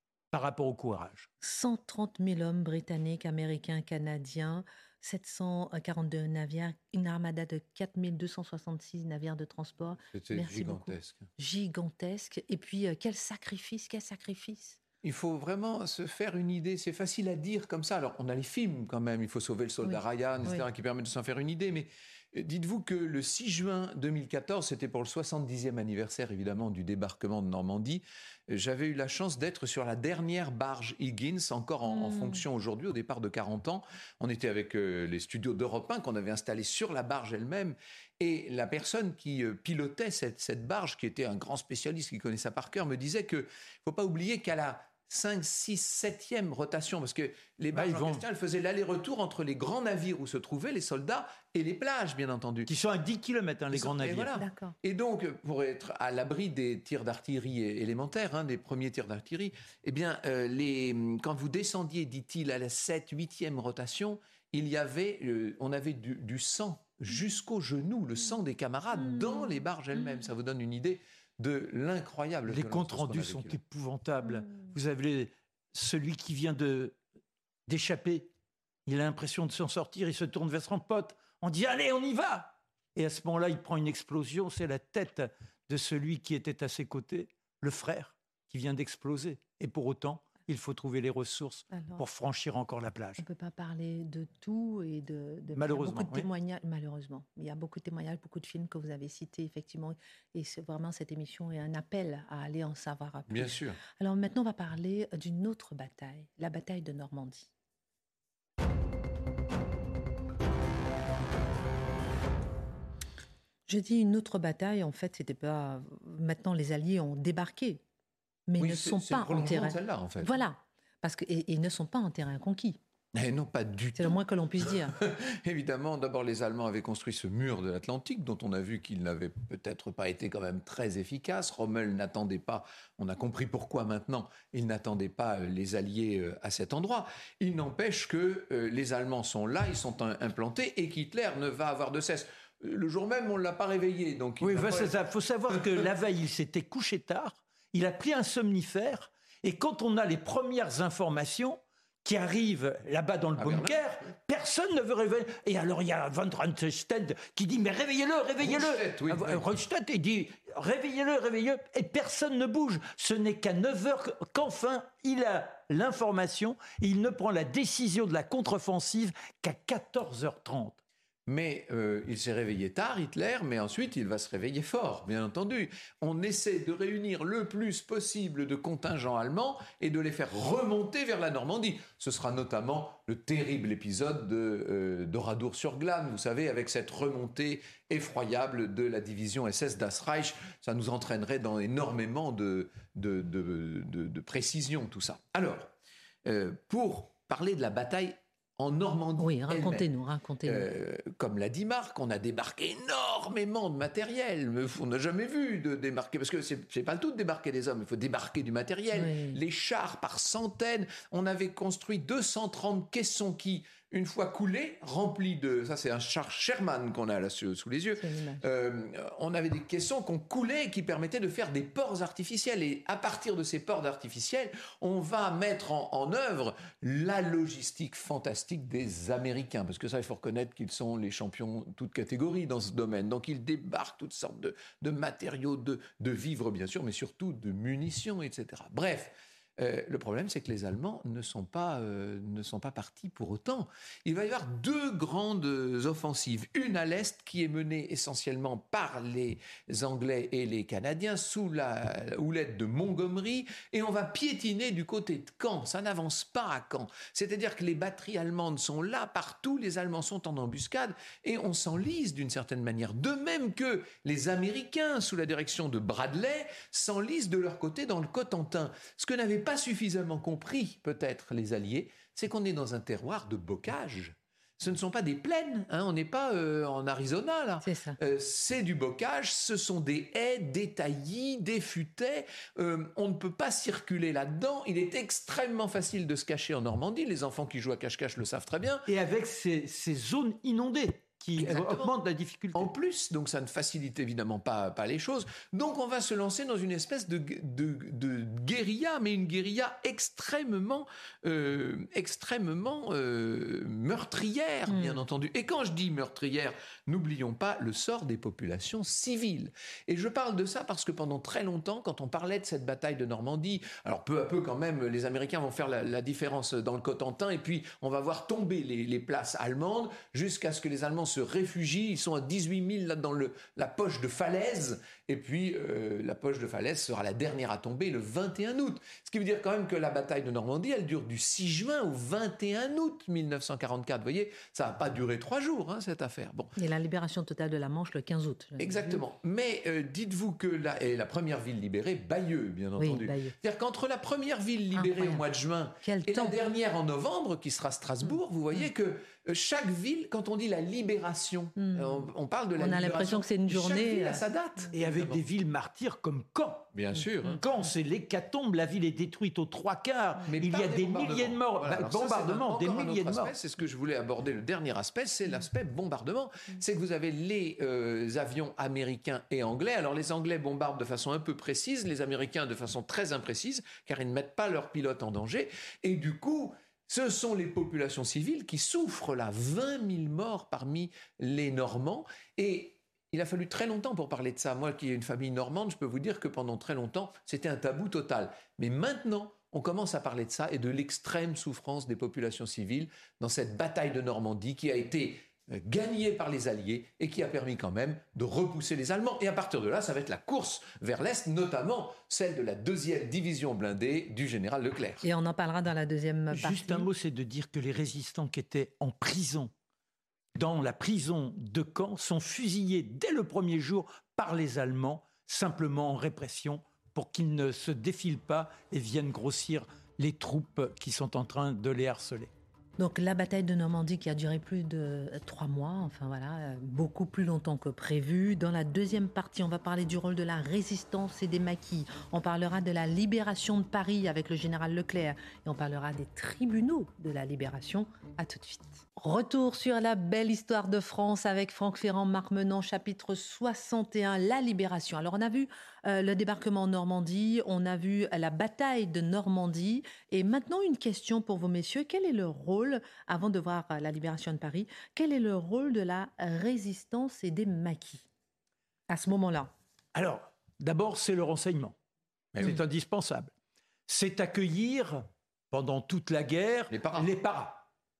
par rapport au courage. 130 000 hommes britanniques, américains, canadiens, 742 navires, une armada de 4266 navires de transport. C'était gigantesque. Gigantesque. Et puis, euh, quel sacrifice, quel sacrifice il faut vraiment se faire une idée. C'est facile à dire comme ça. Alors, on a les films quand même. Il faut sauver le soldat Ryan, etc., qui permettent de s'en faire une idée. Mais Dites-vous que le 6 juin 2014, c'était pour le 70e anniversaire évidemment du débarquement de Normandie, j'avais eu la chance d'être sur la dernière barge Higgins, encore en, Hmm. fonction aujourd'hui, au départ de 40 ans. On était avec euh, les studios d'Europe 1 qu'on avait installés sur la barge elle-même. Et la personne qui euh, pilotait cette, cette barge, qui était un grand spécialiste qui connaît ça par cœur, me disait que faut pas oublier qu'à la 5, 6, 7e rotation, parce que les Bah, barges ils en vont- question, elles faisaient l'aller-retour entre les grands navires où se trouvaient les soldats et les plages, bien entendu. Qui sont à 10 km, les Ils sont- grands et navires. voilà. D'accord. Et donc, pour être à l'abri des tirs d'artillerie élémentaires, hein, des premiers tirs d'artillerie, eh bien, euh, les, quand vous descendiez, dit-il, à la 7, 8e rotation, il y avait, euh, on avait du, du sang jusqu'au genou, le sang des camarades Mmh. dans les barges elles-mêmes. Ça vous donne une idée de l'incroyable. Les comptes rendus sont épouvantables. Mm. Vous avez celui qui vient de d'échapper. Il a l'impression de s'en sortir. Il se tourne vers son pote. On dit allez, on y va. Et à ce moment-là, il prend une explosion. C'est la tête de celui qui était à ses côtés, le frère, qui vient d'exploser. Et pour autant, il faut trouver les ressources Alors, pour franchir encore la plage. on ne peut pas parler de tout et de, de- il y a Malheureusement, beaucoup de oui. témoignages. Malheureusement, il y a beaucoup de témoignages, beaucoup de films que vous avez cités effectivement, et c'est vraiment cette émission est un appel à aller en savoir plus. Bien sûr. Alors maintenant, on va parler d'une autre bataille, la bataille de Normandie. Je dis une autre bataille, en fait, c'était pas. Maintenant, les Alliés ont débarqué, mais Oui, ne c'est- sont c'est pas en terrain. celle-là, en fait. Voilà, parce que et, et ils ne sont pas en terrain conquis. Eh non, pas du C'est tout. le moins que l'on puisse dire. Évidemment, d'abord, les Allemands avaient construit ce mur de l'Atlantique, dont on a vu qu'il n'avait peut-être pas été quand même très efficace. Rommel n'attendait pas, on a compris pourquoi maintenant, il n'attendait pas euh, les Alliés euh, à cet endroit. Il n'empêche que euh, les Allemands sont là, ils sont im- implantés, et qu'Hitler ne va avoir de cesse. Le jour même, on ne l'a pas réveillé. Donc il Oui, bah, pas c'est ça. Il faut savoir que la veille, il s'était couché tard. Il a pris un somnifère. Et quand on a les premières informations qui arrivent là-bas dans le bunker, personne ne veut réveiller. Et alors, il y a Van Rundstedt qui dit Mais réveillez-le, réveillez-le. Oui, Ah, il dit Réveillez-le, réveillez-le. Et personne ne bouge. Ce n'est qu'à 9 heures qu'enfin il a l'information. Et il ne prend la décision de la contre-offensive qu'à 14h30. Mais euh, il s'est réveillé tard, Hitler, mais ensuite il va se réveiller fort, bien entendu. On essaie de réunir le plus possible de contingents allemands et de les faire remonter vers la Normandie. Ce sera notamment le terrible épisode de euh, d'Oradour-sur-Glane, vous savez, avec cette remontée effroyable de la division SS Das Reich. Ça nous entraînerait dans énormément de, de, tout ça. Alors, euh, pour parler de la bataille en Normandie. Oui, racontez-nous, racontez-nous. euh, comme l'a dit Marc, on a débarqué énormément de matériel. On n'a jamais vu de débarquer, parce que c'est c'est pas le tout de débarquer des hommes, il faut débarquer du matériel. Oui. Les chars par centaines. On avait construit 230 caissons qui, une fois coulés, remplis de. Ça, c'est un char Sherman qu'on a là sous, sous les yeux. Euh, on avait des caissons qu'on coulait et qui permettaient de faire des ports artificiels. Et à partir de ces ports artificiels, on va mettre en, en œuvre la logistique fantastique des Américains. Parce que ça, il faut reconnaître qu'ils sont les champions toutes catégories dans ce domaine. Donc ils débarquent toutes sortes de, de matériaux, de, de vivres bien sûr, mais surtout de munitions, etc. Bref. Euh, le problème, c'est que les Allemands ne sont, pas, euh, ne sont pas partis pour autant. Il va y avoir deux grandes offensives. Une à l'Est qui est menée essentiellement par les Anglais et les Canadiens sous la houlette de Montgomery et on va piétiner du côté de Caen. Ça n'avance pas à Caen. C'est-à-dire que les batteries allemandes sont là partout, les Allemands sont en embuscade et on s'enlise d'une certaine manière. De même que les Américains, sous la direction de Bradley, s'enlisent de leur côté dans le Cotentin. Ce que n'avaient pas suffisamment compris, peut-être, les Alliés, c'est qu'on est dans un terroir de bocage. Ce ne sont pas des plaines, hein, on n'est pas euh, en Arizona là. C'est ça. Euh, c'est du bocage, ce sont des haies, des taillis, des futaies. Euh, on ne peut pas circuler là-dedans. Il est extrêmement facile de se cacher en Normandie. Les enfants qui jouent à cache-cache le savent très bien. Et avec ces, ces zones inondées qui Exactement. augmentent la difficulté. En plus, donc ça ne facilite évidemment pas, pas les choses. Donc on va se lancer dans une espèce de, de, de guérilla, mais une guérilla extrêmement, euh, extrêmement euh, meurtrière, Mm. bien entendu. Et quand je dis meurtrière, n'oublions pas le sort des populations civiles. Et je parle de ça parce que pendant très longtemps, quand on parlait de cette bataille de Normandie, alors peu à peu quand même, les Américains vont faire la, différence dans le Cotentin, et puis on va voir tomber les, places allemandes jusqu'à ce que les Allemands se réfugient. Ils sont à 18 000 là, dans la poche de Falaise. Et puis, euh, la poche de Falaise sera la dernière à tomber le 21 août. Ce qui veut dire quand même que la bataille de Normandie, elle dure du 6 juin au 21 août 1944. Vous voyez, ça n'a pas duré trois jours, hein, cette affaire. Bon. La libération totale de la Manche le 15 août. Exactement. Mais euh, dites-vous que la, et la première ville libérée, Bayeux, bien entendu. C'est-à-dire qu'entre la première ville libérée au mois de juin et la dernière en novembre, qui sera Strasbourg, vous voyez mm. que chaque ville, quand on dit la libération, hmm. euh, on, parle de la libération. On a l'impression que c'est une journée. Chaque ville a sa date. Et avec des villes martyrs comme Caen. Bien sûr. Hmm. Caen, c'est l'hécatombe. La ville est détruite aux trois quarts. Mais il y a des, milliers de morts. Voilà, bombardement, des milliers de morts. C'est ce que je voulais aborder. Le dernier aspect, c'est l'aspect bombardement. Hmm. C'est que vous avez les euh, avions américains et anglais. Alors les Anglais bombardent de façon un peu précise, les Américains de façon très imprécise, car ils ne mettent pas leurs pilotes en danger. Et du coup, ce sont les populations civiles qui souffrent là, 20 000 morts parmi les Normands. Et il a fallu très longtemps pour parler de ça. Moi qui ai une famille normande, je peux vous dire que pendant très longtemps, c'était un tabou total. Mais maintenant, on commence à parler de ça et de l'extrême souffrance des populations civiles dans cette bataille de Normandie qui a été gagné par les Alliés et qui a permis quand même de repousser les Allemands. Et à partir de là, ça va être la course vers l'Est, notamment celle de la deuxième division blindée du général Leclerc. Et on en parlera dans la deuxième partie. Juste un mot, c'est de dire que les résistants qui étaient en prison, dans la prison de Caen, sont fusillés dès le premier jour par les Allemands, simplement en répression, pour qu'ils ne se défilent pas et viennent grossir les troupes qui sont en train de les harceler. Donc la bataille de Normandie qui a duré plus de trois mois, enfin voilà, euh, beaucoup plus longtemps que prévu. Dans la deuxième partie, on va parler du rôle de la résistance et des maquis. On parlera de la libération de Paris avec le général Leclerc et on parlera des tribunaux de la libération. À tout de suite. Retour sur la belle histoire de France avec Franck Ferrand, Marc chapitre 61, la libération. Alors on a vu euh, le débarquement en Normandie, on a vu la bataille de Normandie. Et maintenant une question pour vous messieurs, quel est le rôle, avant de voir la libération de Paris, quel est le rôle de la résistance et des maquis à ce moment-là? Alors, d'abord c'est le renseignement. C'est indispensable. C'est accueillir pendant toute la guerre Les paras